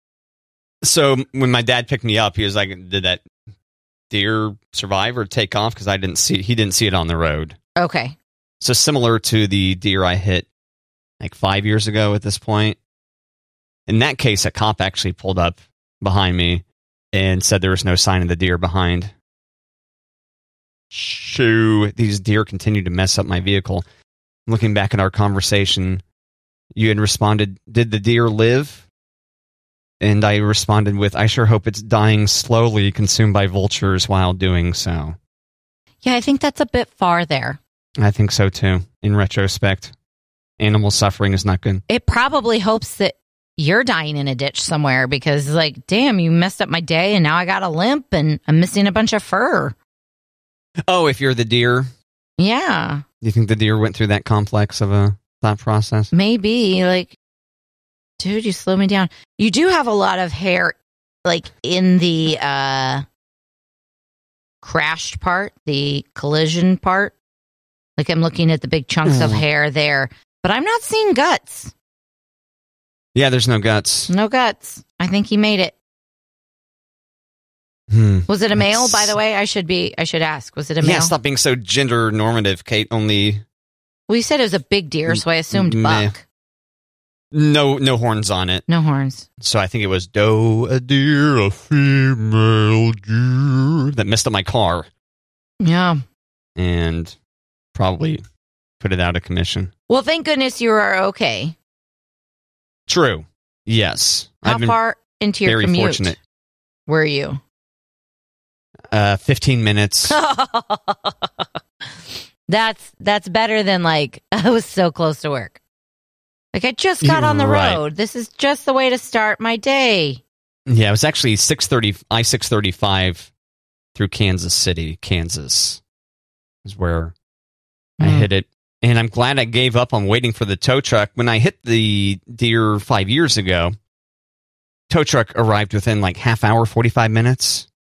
so when my dad picked me up, he was like, "Did that deer survive or take off?" Because I didn't see. He didn't see it on the road. Okay. So similar to the deer I hit like five years ago at this point. In that case, a cop actually pulled up behind me and said there was no sign of the deer behind. Shoo, these deer continued to mess up my vehicle. Looking back at our conversation, you had responded, Did the deer live? And I responded with, I sure hope it's dying slowly, consumed by vultures while doing so. Yeah, I think that's a bit far there. I think so too, in retrospect. Animal suffering is not good. It probably hopes that you're dying in a ditch somewhere because, like, damn, you messed up my day and now I got a limp and I'm missing a bunch of fur. Oh, if you're the deer, Yeah, you think the deer went through that complex of a thought process? maybe. Like, dude, you slow me down. You do have a lot of hair, like, in the uh crashed part, the collision part. Like, I'm looking at the big chunks of Oh. hair there, but I'm not seeing guts. Yeah, there's no guts. No guts. I think he made it. Hmm. Was it a male, That's- by the way? I should be. I should ask. Was it a male? Yeah, stop being so gender normative, Kate. Only Well, you said it was a big deer, so I assumed Meh. buck. no no horns on it. No horns. So I think it was doe, a deer, a female deer that messed up my car Yeah. and probably put it out of commission. Well, thank goodness you are okay. True. Yes. How far into your very commute fortunate. were you? Uh, 15 minutes. that's that's better than like I was so close to work. Like I just got on the Right. road. This is just the way to start my day. Yeah, it was actually 630 I 635 through Kansas City, Kansas. Is where I Hmm. hit it. And I'm glad I gave up on waiting for the tow truck. When I hit the deer 5 years ago, tow truck arrived within like half hour, 45 minutes.